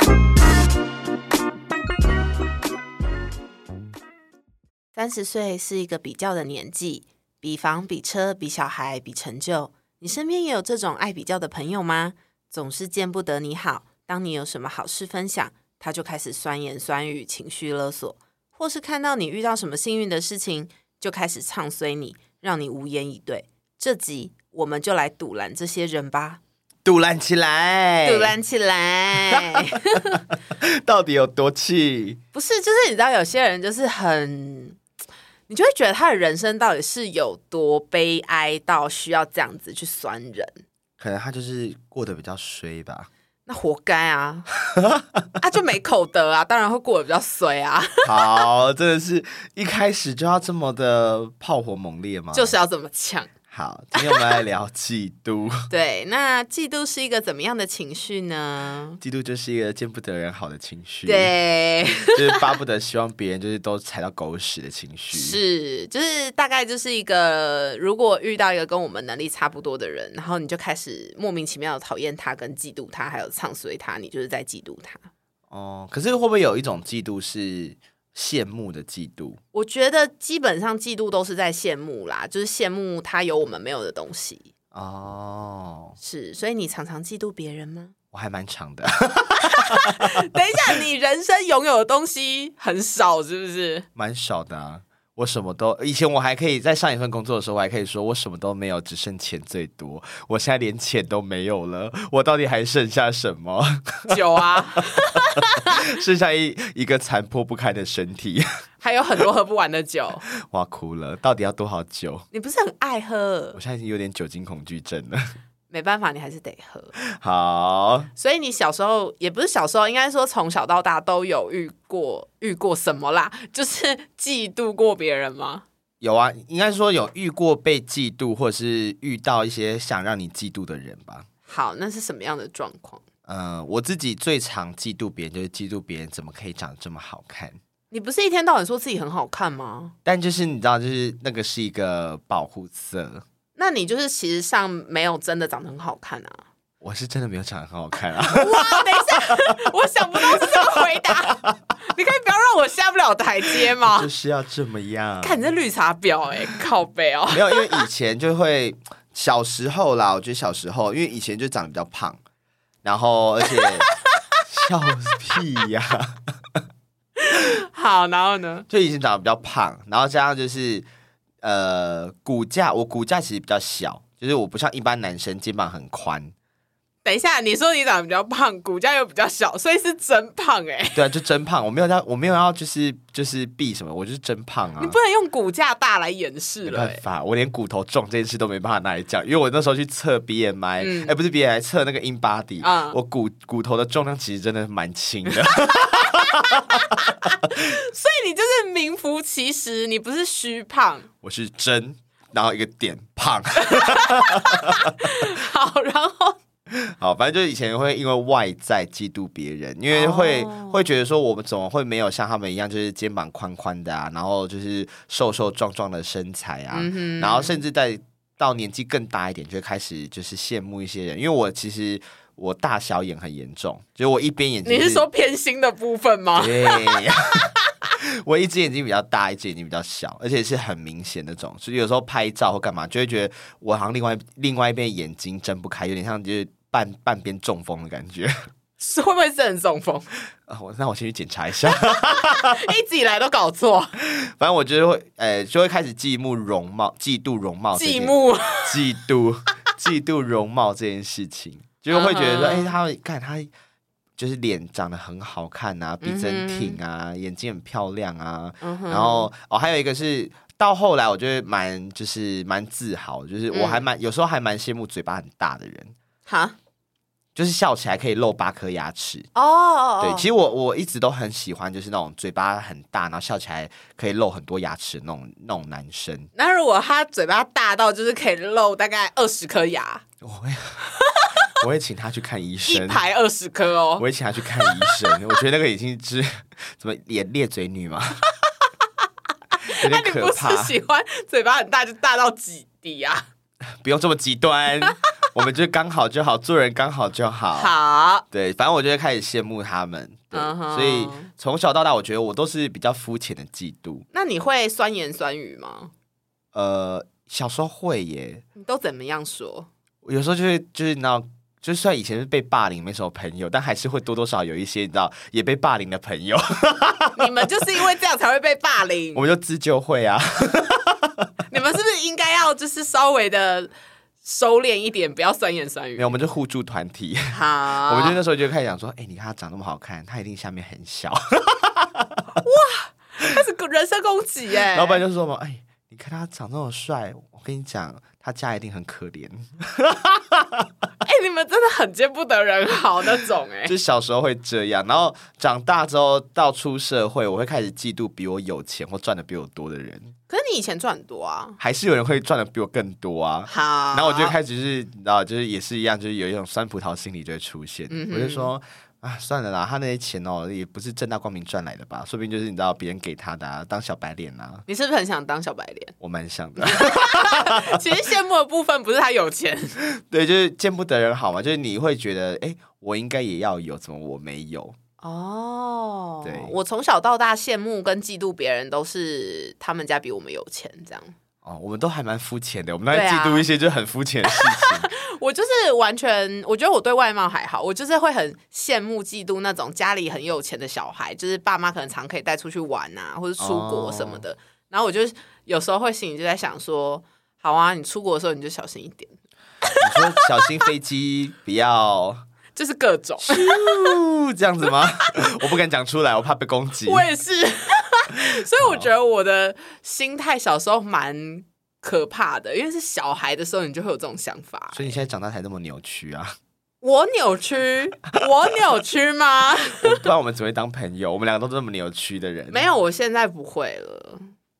三十岁是一个比较的年纪，比房、比车、比小孩、比成就。你身边也有这种爱比较的朋友吗？总是见不得你好，当你有什么好事分享，他就开始酸言酸语、情绪勒索，或是看到你遇到什么幸运的事情，就开始唱衰你，让你无言以对。这集我们就来堵拦这些人吧，杜烂起来，堵拦起来。到底有多气？不是，就是你知道，有些人就是很，你就会觉得他的人生到底是有多悲哀，到需要这样子去酸人。可能他就是过得比较衰吧。 那活该 啊！啊，就没口德啊，当然会过得比较衰啊，好，真的是一开始就要这么的炮火猛烈吗？就是要这么呛。好，今天我们来聊嫉妒。 对，那嫉妒是一个怎么样的情绪呢？嫉妒就是一个见不得人好的情绪，，对， 就是巴不得希望别人就是都踩到狗屎的情绪。，是，就是大概就是一个，如果遇到一个跟我们能力差不多的人，然后你就开始莫名其妙的讨厌他、跟嫉妒他，还有唱衰他，你就是在嫉妒他。哦，可是会不会有一种嫉妒是羡慕的嫉妒？我觉得基本上嫉妒都是在羡慕啦，就是羡慕他有我们没有的东西。哦，是，所以你常常嫉妒别人吗？我还蛮长的。 等一下，你人生拥有的东西很少，是不是？蛮少的、啊。我什么都，以前我还可以在上一份工作的时候，我还可以说我什么都没有，只剩钱最多。我现在连钱都没有了，我到底还剩下什么？ 酒啊，剩下一一个残破不堪的身体， 还有很多喝不完的酒。我要哭了。到底要多少酒？你不是很爱喝我，现在已经有点酒精恐惧症了。 没办法，你还是得喝。好，所以你小时候也不是小时候，应该说从小到大都有遇过遇过什么啦？就是嫉妒过别人吗？有啊，应该说有遇过被嫉妒，或者是遇到一些想让你嫉妒的人吧。好，那是什么样的状况？呃，我自己最常嫉妒别人，就是嫉妒别人怎么可以长得这么好看。你不是一天到晚说自己很好看吗？但就是你知道，就是那个是一个保护色。那你就是其实上没有真的长得很好看啊！我是真的没有长得很好看啊， 哇，等一下，我想不到是这个回答， 你可以不要让我下不了台阶吗就？是要这么样。看你这绿茶婊哎、靠背哦，没有，因为以前就会小时候啦，我觉得小时候，因为以前就长得比较胖，然后而且笑屁呀、好，然后呢？就以前长得比较胖，然后加上就是呃骨架，我骨架其实比较小，就是我不像一般男生肩膀很宽，等一下，你说你长得比较胖，骨架又比较小，所以是真胖哎、对啊，就真胖，我没有要，我没有要就是就是避什么，我就是真胖啊。你不能用骨架大来掩饰没了、办欸。法，我连骨头重这件事都没办法拿来讲，因为我那时候去测 BMI，哎、嗯不是 BMI，测那个 in body，、嗯我骨骨头的重量其实真的蛮轻的， 所以你就是名副其实，你不是虚胖。我是真，然后一个点胖，好，然后 好，反正就以前会因为外在嫉妒别人，因为会、哦会觉得说我们怎么会没有像他们一样，就是肩膀宽宽的啊，然后就是瘦瘦壮壮的身材啊，嗯哼然后甚至在到年纪更大一点，就会开始就是羡慕一些人，因为我其实。我大小眼很严重，就是我一边眼睛你是说偏心的部分吗？对， 我一只眼睛比较大，一只眼睛比较小，而且是很明显那种，所以有时候拍照或干嘛，就会觉得我好像另外另外一边眼睛睁不开，有点像就是半 半边中风的感觉。 是会不会是很中风？啊，我那我先去检查一下。 一直以来都搞错，反正我就会，呃，就会开始寂慕容貌，嫉妒容貌这件，寂寞。啊嫉妒， 嫉妒容貌这件事情，就是会觉得说，哎、嗯哼他们看他就是脸长得很好看啊，鼻子很挺啊，眼睛很漂亮啊，嗯哼然后哦，还有一个是到后来，我觉得蛮就是蛮自豪，就是我嗯还蛮、有时候还蛮羡慕嘴巴很大的人，哈就是笑起来可以露八颗牙齿。哦哦，对，其实实我我一直都很喜欢，就是那种嘴巴很大，然后笑起来可以露很多牙齿的那种那种男生。那如果他嘴巴大到就是可以露大概二十颗牙，我会 我会请他去看医一生，排二十颗我哦。会请他去看医生。 我觉得那个已经是怎么演裂嘴女嘛，有点那你可不怕是。喜欢嘴巴很大就大到几滴啊？不用这么极端，我们就刚好就好，做人刚好就好。好，对，反正我就会开始羡慕他们。对嗯哼所以从小到大，我觉得我都是比较肤浅的嫉妒。那你会酸言酸语吗？呃，小时候会耶，你都怎么样说？我有时候就会就是你知道，就算以前是被霸凌没什么朋友，但还是会多多少少有一些你知道也被霸凌的朋友， 你们就是因为这样才会被霸凌我。们就自救会啊。你们是不是应该要就是稍微的收敛一点，不要酸言酸没语？有，我们就互助团体。好，我们就那时候就开始讲说，哎、你看他长那么好看，他一定下面很 小。开始人身攻击 耶、老板就说嘛，哎，你看他长那么帅，我跟你讲，他家一定很可 怜。哎、你们真的很见不得人好那种哎、就小时候会这样，然后长大之后到出社会，我会开始嫉妒比我有钱或赚的比我多的人，可是你以前赚很多啊，还是有人会赚的比我更多啊。好，然后我就开始就是，你知道，就是也是一样，就是有一种酸葡萄心理就会出现。嗯哼我就说啊，算了啦，他那些钱哦，也不是正大光明赚来的吧，说不定就是你知道别人给他的、啊，当小白脸啊，你是不是很想当小白脸？ 我蛮想的。其实羡慕的部分不是他有钱，对，就是见不得人好嘛，就是你会觉得，哎、我应该也要有，怎么我没有？ 哦对我从小到大羡慕跟嫉妒别人都是他们家比我们有钱这样。哦，我们都还蛮肤浅的，我们都对在啊嫉妒一些就很肤浅的事 情。我就是完全，我觉得我对外貌还好，我就是会很羡慕、嫉妒那种家里很有钱的小孩，就是爸妈可能常可以带出去玩啊，或者出国什么的。然后我就有时候会心里就在想说，好啊，你出国的时候你就小心一点，你说小心飞机不要就是各种。咻这样子吗？ 我不敢讲出来，我怕被攻击。我也是， 所以我觉得我的心态小时候蛮可怕的，因为是小孩的时候你就会有这种想法。所以你现在长大才这么扭曲啊！我扭曲，我扭曲吗？我不然我们只会当朋友，我们两个都这么扭曲的人。 没有，我现在不会了。